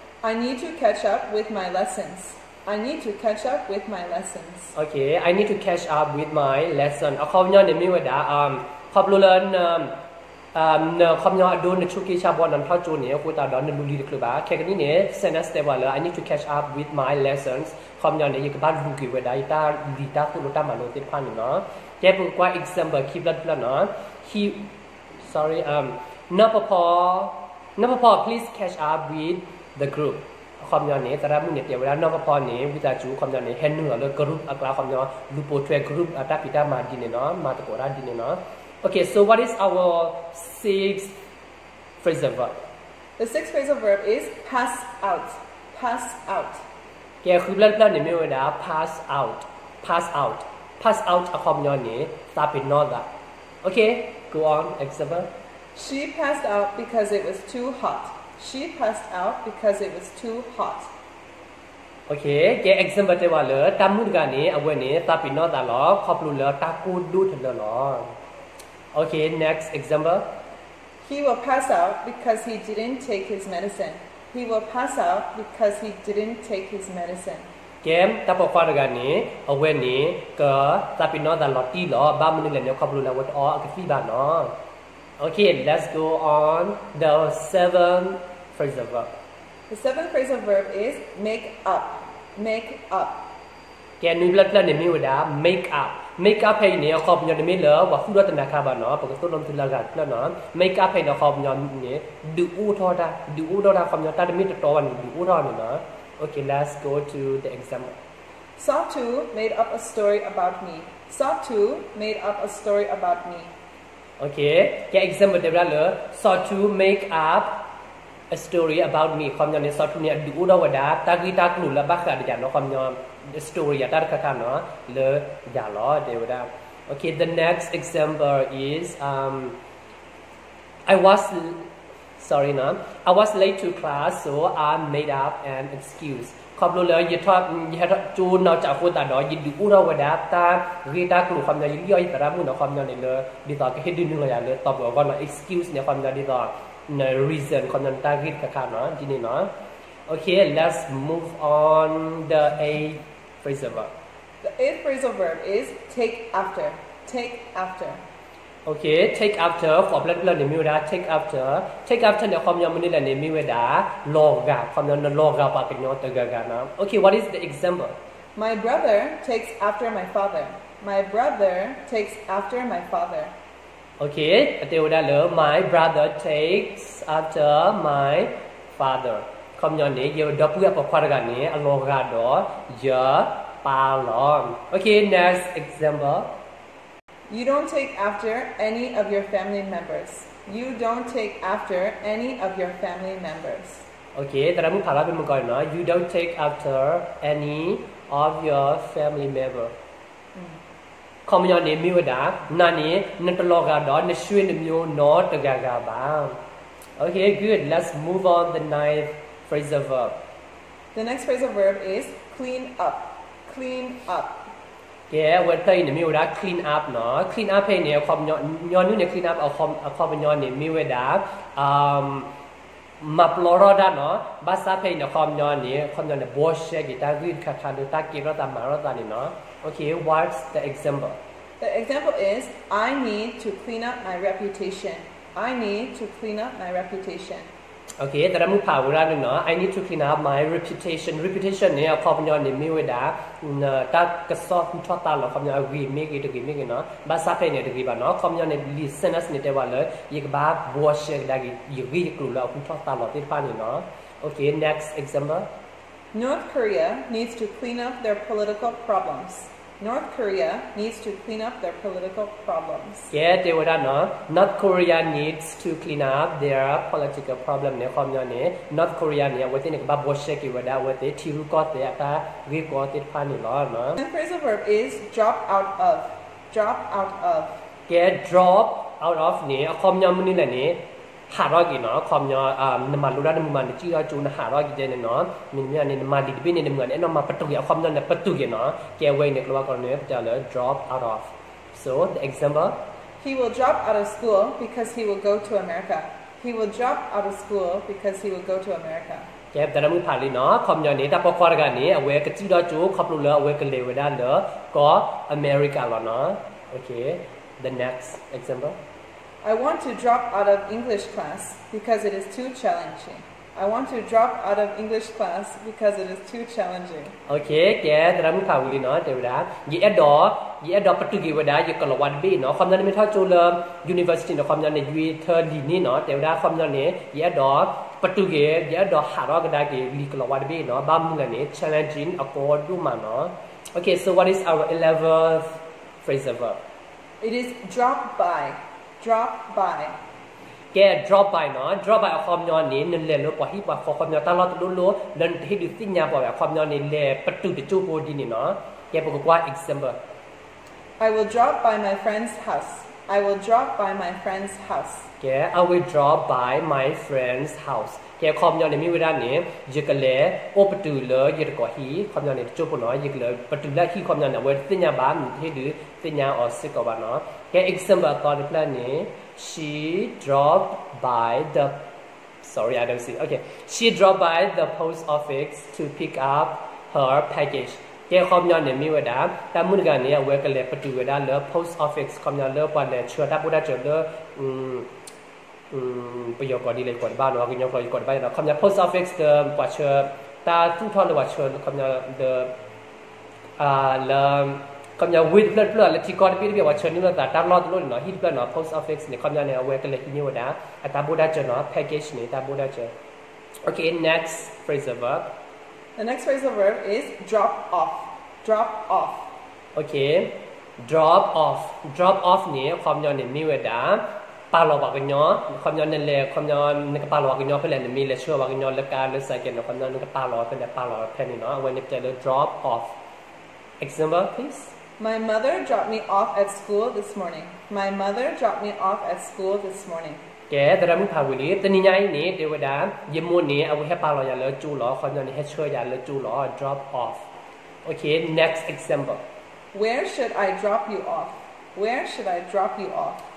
I need to catch up with my lessons. I need to catch up with my lessons. okay I need to catch up with my lesson เอาความยาวเนี่ยมีไว้ด่าอ่าขอบรู้เลยอ่าอ่าเนี่ um khomnya adon chuki cha bon nam thao chu ne ko ta don nu li klu ba khe kni ne send us step wala i need to catch up with my lessons khomnya ne yek ba lu ki we dai ta li ta ko lo ta ma lo tin phan no ke bu kwa example keep that plan no he sorry um napapa napapa please catch up with the group ความยอนนี้แต่ละมึงเนี่ยเปลี่ยนเวลานอกพอนี้วิจาจูความยอนนี้เห็นเหนือเลยกรุ๊ปอักลาความยอนรูปโปรเทรกรุ๊ปอัตตาปิตามาดินเนาะมาตะโกราดินเนาะ Okay, so what is our sixth phrasal verb? The sixth phrasal verb is pass out. Pass out. แกคือเล่นเล่นเนี่ยไม่เวลา pass out pass out pass out อะความย้อนนี้ตาเป็นนอนละ Okay go on example She passed out because it was too hot. She passed out because it was too hot. โอเคแก example เตว่าเลยตามมุ่งการนี้เอาไว้นี้ตาเป็นนอนตาหรอขอบรู้เลยตากูดูถึงเลยหรอ Okay, next example. He will pass out because he didn't take his medicine. He will pass out because he didn't take his medicine. Kem tapo kwa daga ni awe ni ke tapi no da loti lo ba menu le ne kwa bulu na wot o ke fi ba no. Okay, let's go on the seventh phrasal verb. The seventh phrasal verb is make up. Make up. Kem nu blat blat ne mi wada make up make up hay make up hay okay let's go to the example Sawtooth made up a story about me. Sawtooth made up a story about me. Okay, แค่ example đấy là Sawtooth make up a story about me ความยอนเนี่ย so to เนี่ยดูดาวดาตากีตากลุ่นละบักกะเดี๋ยวเนาะความยอน story ตาคาคาเนาะเลยอย่าล้อเดวดา okay the next example is um I was sorry นะ I was late to class so I made up an excuse ขอบรู้เลยยึดทอดยึดจูนเราจากคนตาดอยินดูอุเราวดาตารีตากลุ่ความยาวย่อยแต่ละมือเนาะความยาวเนี่ยเลยดีต่อก็เฮ็ดดึงนึงเลยอย่างเลยตอบบอกว่าเนาะ excuse เนี่ยความยาวดีต่อ no reason. Content target kakak no ah, sini no ah. okay let's move on. The A phrasal verb. The A phrasal verb is take after. Take after. Okay take after ขอบเล่นเล่นในมิวดา take after. Take after เนี่ยความยาวมันนี่แหละในมิวดาโลกาความยาวนั้นโลกาปาเป็นยอดตะกานะ okay what is the example? My brother takes after my father. My brother takes after my father. Okay, Teodalo, my brother takes after my father. Come on, này giờ đọc gặp qua cái này, anh. Okay, next example. You don't take after any of your family members. You don't take after any of your family members. Okay, tara mo pala bimugay na. You don't take after any of your family members. คำยอนนี้มีวดานานี้นันตลอกาดอนในช่วยในมิวนอตกากาบ้างโอเค good let's move on the ninth phrasal verb The next phrasal verb is clean up. Clean up. แกเวทเพลย์เนี่ยมีเวลา clean up เนาะ clean up เพลย์เนี่ยความย้อนย้อนนู่นเนี่ย clean up เอาความเอาความเป็นย้อนเนี่ยมีเวลาอ่ามาปลอรอดาเนาะภาษาเพลย์เนี่ยความย้อนเนี่ยความย้อนเนี่ย wash กีตาร์รีดคาคาดูตากีรตามารตานี่เนาะโอเค what's the example The example is I need to clean up my reputation. I need to clean up my reputation. Okay, that I'm power. I need to clean up my reputation. Reputation เนี่ยพอพยอนเนี่ยมีเวดาตากระซอกทอตาหรอคำยอนวีมีกี่ตะกี้มีกี่เนาะบาซาเปเนี่ยตะกี้บ่เนาะคำยอนเนี่ยลิสเซนัสเนี่ยแต่ว่าเลยยีกบาบัวเชกดากียีกีกลุ่มเราคุณทอตาหรอที่ป้าเนี่ยเนาะ Okay, next example. North Korea needs to clean up their political problems. North Korea needs to clean up their political problems. Yeah, they were not. North Korea needs to clean up their political problem เนี่ยความยอเนี่ย North Korea เนี่ยวันที่เนี่ยบับวอชเชกิวันดาวันที่ทิวก็เตะตาวิก็ติดพันอยู่แล้วเนาะ The phrasal verb is drop out of drop out of แก drop out of เนี่ยความยอมนี่แหละเนี่ย ဟာရောကီနော်ခေါမျောအာနမလူရနမမနချီရချူနဟာရောကီတဲ့နော်မင်းမြနေနမဒီပိနေနမငါနော်မပတူရခေါမျောနပတူကနော်ကဲဝဲနေကလောကောနေပကြလဲ drop out of so the example He will drop out of school because he will go to America. He will drop out of school because he will go to America. ကဲတရမှုဖာလီနော်ခေါမျောနေတာပခေါ်ရကနေအဝဲကကြည့်တော့ကျိုးခေါပလူလအဝဲကလေဝဒါလကော America လောနော် okay the next example I want to drop out of English class because it is too challenging. I want to drop out of English class because it is too challenging. Okay, yeah. đã muốn khảo lý nó đều đã. Nghĩa đó, nghĩa Portuguese bắt đầu đã dự còn là quan bi nó không nên mới thao university nó không nên là duy thơ lý ni nó đều đã không nên là nghĩa đó bắt đầu nghĩa đó hạ đó cái nó Bam, mươi ngày challenging accord du mà nó. Okay, so what is our eleventh phrasal verb? It is drop by drop by. แก drop by เนาะ drop by ความยอนนี้นั่นเลยรู้ปะที่ว่าความยอนตลอดตัวรู้นั่นที่ดูสิ่งยาบอกแบบความยอนนี้เลยประตูประตูโบดีนี่เนาะแกบอกว่า example. I will drop by my friend's house. I will drop by my friend's house. แก I will drop by my friend's house. แกคอมยอนในมิเวลาเนี่ยยึกเลยโอประตูเลยยึดก่อหีคอมยอนในจุปน้อยยึกเลยประตูแรกที่คอมยอนเนี่ยเวทิญญาบ้านที่หรือติญญาออสิกว่าเนาะแก example ตอนนั้นเนี่ย she dropped by the sorry I don't see okay she dropped by the post office to pick up her package แกคอมยอนเนี่ยมีเวลาแต่มุ่งกันเนี่ยเวกเลยประตูเวลาเลย post office คอมยอนเลยวันเลยเชื่อถ้าพูดได้เจอเลยอืม bây giờ còn đi lấy ba nó cái nhóm còn quần ba nó không nhớ post office the quả chờ ta chúng thôi là quả chờ không nhớ the à là không nhớ win lên lên là chỉ còn biết việc quả chờ nhưng ta đang lo luôn nó hit lên nó post office này không nhớ này aware cái như vậy đã. À, ta bố đã chờ nó package này ta bố đã chờ. Okay next phrasal verb. The next phrasal verb is drop off drop off. Okay drop off drop off นี่ความยาวหนึ่งมิวเอดาาลวกกันยอนคว parlo wakinyo komnyon ne le komnyon ne ka parlo wakinyo pele ne mi le sure wakinyo le ka le second no komnyon ne ka parlo pele parlo pele no when it the drop off example please My mother dropped me off at school this morning. My mother dropped me off at school this morning. แกแต่เราไม่พาวิลีแต่นี่ไงนี่เดวิดาเยมูนี่เอาไว้ให้ปาลอยาเลจูหลอความยอนให้เชื่อยยาเลจูหลอ drop off โอเค next example Where should I drop you off Where should I drop you off